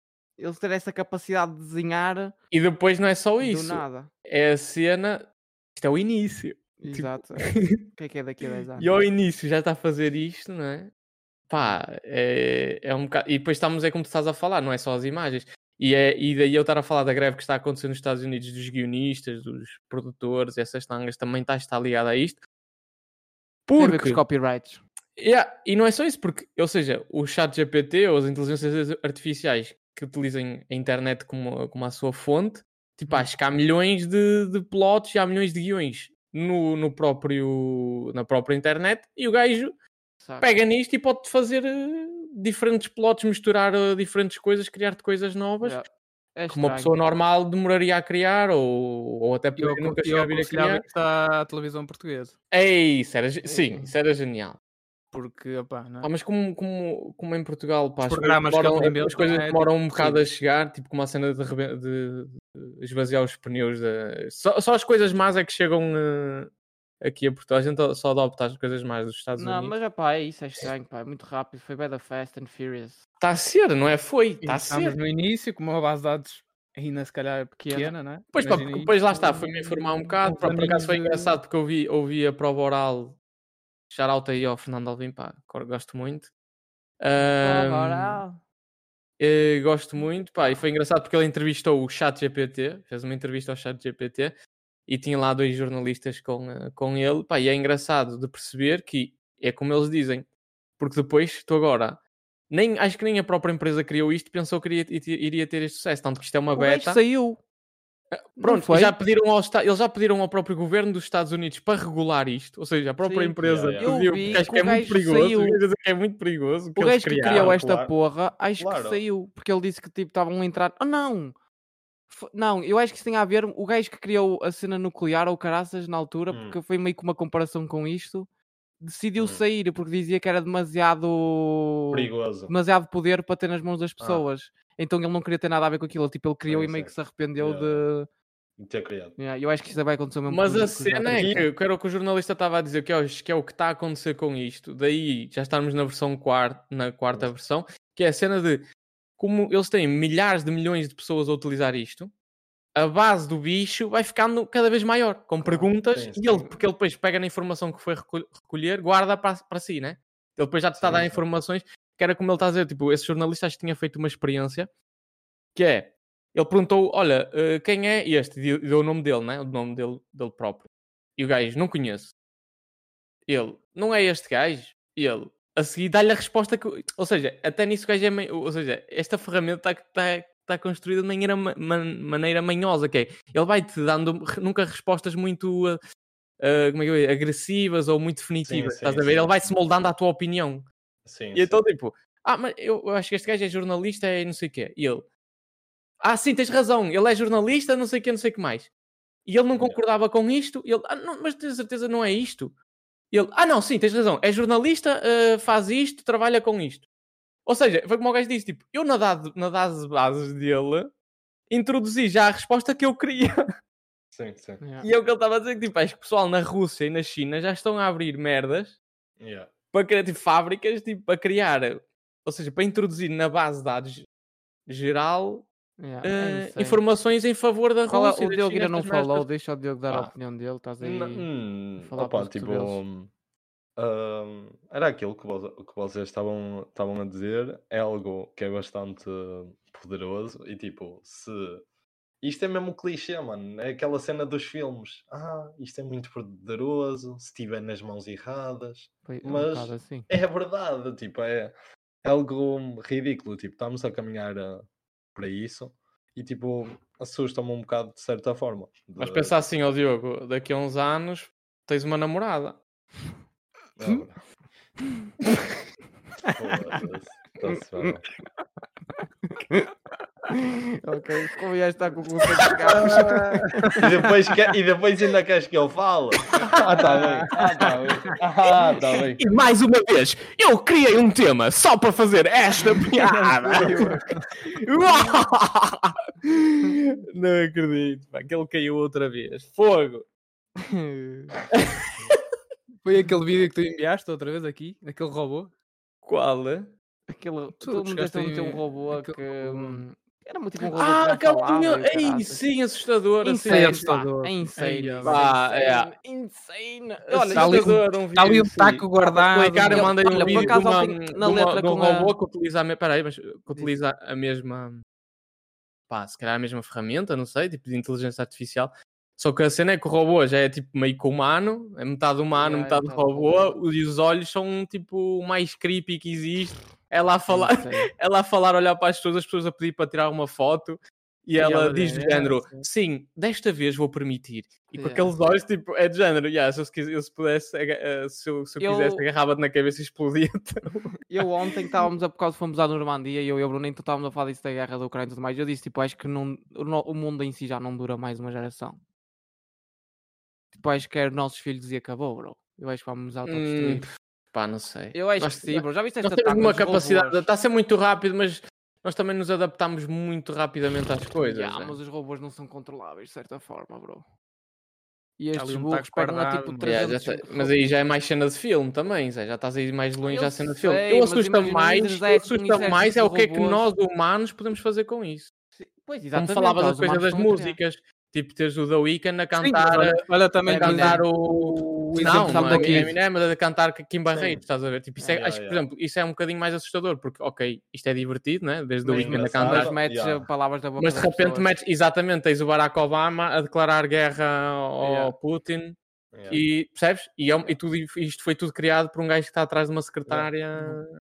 Ele ter essa capacidade de desenhar E depois não é só do isso, nada. é a cena, isto é o início. Exato. O que é que é daqui a 10 anos? E ao início já está a fazer isto, não é? Pá, é, é um bocado. E depois estamos, é como tu estás a falar, não é só as imagens. E, é, e daí eu estar a falar da greve que está acontecendo nos Estados Unidos dos guionistas, dos produtores, essas tangas, também está, está ligada a isto. Tem a ver com Porque. os copyrights. Yeah, e não é só isso, porque, ou seja, o chat GPT ou as inteligências artificiais que utilizem a internet como, como a sua fonte. Tipo, acho que há milhões de, de plots e há milhões de guiões no, no próprio, na própria internet e o gajo Saca. pega nisto e pode fazer eh, diferentes plots, misturar eh, diferentes coisas, criar-te coisas novas Yeah. É que uma estranho. pessoa normal demoraria a criar ou, ou até Eu, poderia nunca eu chegar a vir a aconselhava criar. isto à televisão portuguesa. É isso, era, ge- sim, isso era genial. Porque, opá, não é? Ah, mas como, como, como em Portugal, pá, Os as coisas programas que demoram, eles inventam, as coisas é, demoram tipo, um bocado a chegar, tipo como a cena de, rebe- de- de esvaziar os pneus. da- Só, só as coisas más é que chegam eh, aqui a Portugal. A gente só adopta as coisas más dos Estados Não, Unidos. mas rapá, é isso, é estranho, pá, é muito rápido. Foi bad Fast and Furious. Está a ser, não é? Foi, E está a estamos ser. no início, com uma base de dados ainda se calhar pequena, não é? Pois, pá, Imagina porque aí, depois lá está, fui-me informar um bocado. pá, por acaso foi anos, eh, engraçado porque eu vi, ouvi a prova oral. Shoutout aí ao Fernando Alvim, pá, que eu gosto muito. Ahm, Agora, ah, eh, gosto muito, pá, e foi engraçado porque ele entrevistou o ChatGPT, fez uma entrevista ao ChatGPT e tinha lá dois jornalistas com, eh, com ele, pá, e é engraçado de perceber que é como eles dizem, porque depois, tu agora, nem, acho que nem a própria empresa criou isto, pensou que iria, i- iria ter este sucesso, tanto que isto é uma o gajo beta. saiu. Pronto, foi? e já pediram ao, Esta- eles já pediram ao próprio governo dos Estados Unidos para regular isto, ou seja, a própria Sim. empresa Yeah, yeah. pediu, Eu vi porque acho que que é o muito gajo perigoso, saiu. eu ia dizer que é muito perigoso, que O eles gajo que criaram. criou esta claro. porra, acho Claro. que saiu. Porque ele disse que tipo, estavam a entrar. Oh, não! Fo- Não, eu acho que isso tem a ver. O gajo que criou a cena nuclear ou caraças na altura, Hum. porque foi meio que uma comparação com isto, decidiu Hum. sair porque dizia que era demasiado. Perigoso. demasiado poder para ter nas mãos das pessoas. Então ele não queria ter nada a ver com aquilo. Tipo, ele criou e isso meio Ah. é. que se arrependeu Yeah, de. De ter criado. Yeah, eu acho que isso vai acontecer mesmo. Mas com- com a os cena atores. é que, que era o que o jornalista estava a dizer, que é, os- que é o que está a acontecer com isto. Daí já estamos na versão quarta, na quarta versão, que é a cena de como eles têm milhares de milhões de pessoas a utilizar isto, a base do bicho vai ficando cada vez maior, com perguntas, Ah, sim, e ele, sim. porque ele depois pega na informação que foi recolh- recolher, guarda para, para si, né? Ele depois já te está a Sim, dar sim. informações, que era como ele está a dizer, tipo, esse jornalista acho que tinha feito uma experiência, que é, ele perguntou, olha, eh, quem é este? E deu o nome dele, né? O nome dele, dele próprio. E o gajo, não conheço. Ele, não é este gajo? E ele, a seguir dá-lhe a resposta que. Ou seja, até nisso o gajo é. mei- Ou seja, esta ferramenta está tá, tá construída de maneira, ma- man- maneira manhosa, que é. Ele vai-te dando re- nunca respostas muito. ah, ah, como é que eu ia dizer? agressivas ou muito definitivas, sim, estás a ver? sim. Ele vai se moldando à tua opinião. Sim, E então, tipo, ah, mas eu, eu acho que este gajo é jornalista e não sei o quê. E ele, ah, sim, tens razão, ele é jornalista, não sei o quê, não sei o que mais. E ele não Yeah. concordava com isto. E ele, ah, não, mas tens certeza não é isto? E ele, ah, não, sim, tens razão, é jornalista, eh, faz isto, trabalha com isto. Ou seja, foi como o gajo disse, tipo, eu na dado- na dado de bases dele introduzi já a resposta que eu queria. sim, sim. Yeah. E é o que ele estava a dizer, que, tipo, acho que o pessoal na Rússia e na China já estão a abrir merdas Yeah. para criar tipo, fábricas tipo, para criar, ou seja, para introduzir na base de dados geral Yeah, eh, é insane. informações em favor da Qual é- Rússia. o da Diogo China, ainda não estas merdas falou, todas. deixa o Diogo dar a Ah. opinião dele, estás aí. N- hum, falar opa, com os tipo, portugueses. hum, hum, era aquilo que, vo- que vocês estavam, estavam a dizer, é algo que é bastante poderoso e tipo, se isto é mesmo clichê, mano, é aquela cena dos filmes, ah, isto é muito poderoso, se estiver nas mãos erradas, Foi um mas- bocado assim. é verdade, tipo, é, é algo ridículo, tipo, estamos a caminhar ah, para isso e tipo, assusta-me um bocado de certa forma. Mas de- pensar assim, ó Diogo, daqui a uns anos tens uma namorada. Oh, Não. Foda-se, Tá tá-se bem. ok, como já está com o conceito de carros. e, depois que- e depois ainda queres que eu fale? Ah, tá bem. Ah, tá bem. Ah, tá bem. E mais uma vez, eu criei um tema só para fazer esta piada. Não acredito, pá, que ele caiu outra vez. Fogo! Foi aquele vídeo que tu enviaste outra vez aqui, daquele robô. Qual? é? Aquilo, Tu todo mundo chegaste achou ter aí, um robô aquele que. robô. hum, Era muito tipo um robô. que Ah, já aquela falava tinha. e o Ei, caraças. sim, assim. assustadora. sim, Insane. sim. assustador. É insane. Ai, pá, é. Insane. Olha, Está ali um- assustador, um Está ali vídeo, um sim. taco guardado. Explicar, eu Ele- mandei olha, um por vídeo acaso de uma, ele hum, tem- na de uma- letra de um com a- robô que utiliza a mesma... Peraí, mas que utiliza a mesma... Pá, se calhar a mesma ferramenta, não sei, tipo de inteligência artificial. Só que a cena é que o robô já é tipo meio que humano, é metade humano, Yeah, é metade metade robô, robô. e os olhos são tipo o mais creepy que existe. Ela a Não falar, sei. ela a falar, olhar para as pessoas, as pessoas a pedir para tirar uma foto e, ela, ela diz diz, do "É, género, sim, desta vez vou permitir. E com Yeah. aqueles olhos, tipo, é de género, yeah, se eu, se quis- eu se pudesse, aga- eh, se eu, se eu Eu- quisesse, agarrava-te na cabeça e explodia. Eu ontem estávamos a por causa fomos à Normandia e eu e o Bruno então estávamos a falar disso da guerra da Ucrânia e tudo mais. Eu disse tipo, acho que não, o, no- o mundo em si já não dura mais uma geração. Tipo, acho que é os nossos filhos e acabou, bro. Eu acho que vamos autodestruir. Pá, não sei. eu acho nós- que sim, bro. Já viste Hum, Nós esta temos tarde uma nos Gold capacidade, Wars? está a ser muito rápido, mas nós também nos adaptamos muito rapidamente às coisas. Yeah, né? mas os robôs não são controláveis de certa forma, bro. E Tá estes ali um burros taco pegam a guardado, tipo mano. Yeah, já 300 sei. Mas aí já é mais cena de filme também, Zé. já estás aí mais longe Ah, Eu da cena de filme. sei, eu mas assusta imagina um mais, exército- eu assusta um exército mais é de o que é que robôs. nós humanos podemos fazer com isso. Pois, Como exatamente. falavas ó, a os coisa humanos das estão a criar. músicas, tipo teres o The Weeknd a Sim, cantar, olha, olha a, também cantar cantar o. o Sim, não, sim, não, Sam da é Kid. Eminem, mas a cantar Kim Barreiros, estás a ver? Tipo, isso é, Yeah, acho, que, por yeah. exemplo, isso é um bocadinho mais assustador, porque ok, isto é divertido, né? Desde o Mas Weeknd a engraçado. cantar. Mas metes Yeah. eh, palavras da boca Mas de das repente pessoas. metes, exatamente, tens o Barack Obama a declarar guerra ao Yeah. Putin Yeah. e percebes? E, é um- e tudo, isto foi tudo criado por um gajo que está atrás de uma secretária.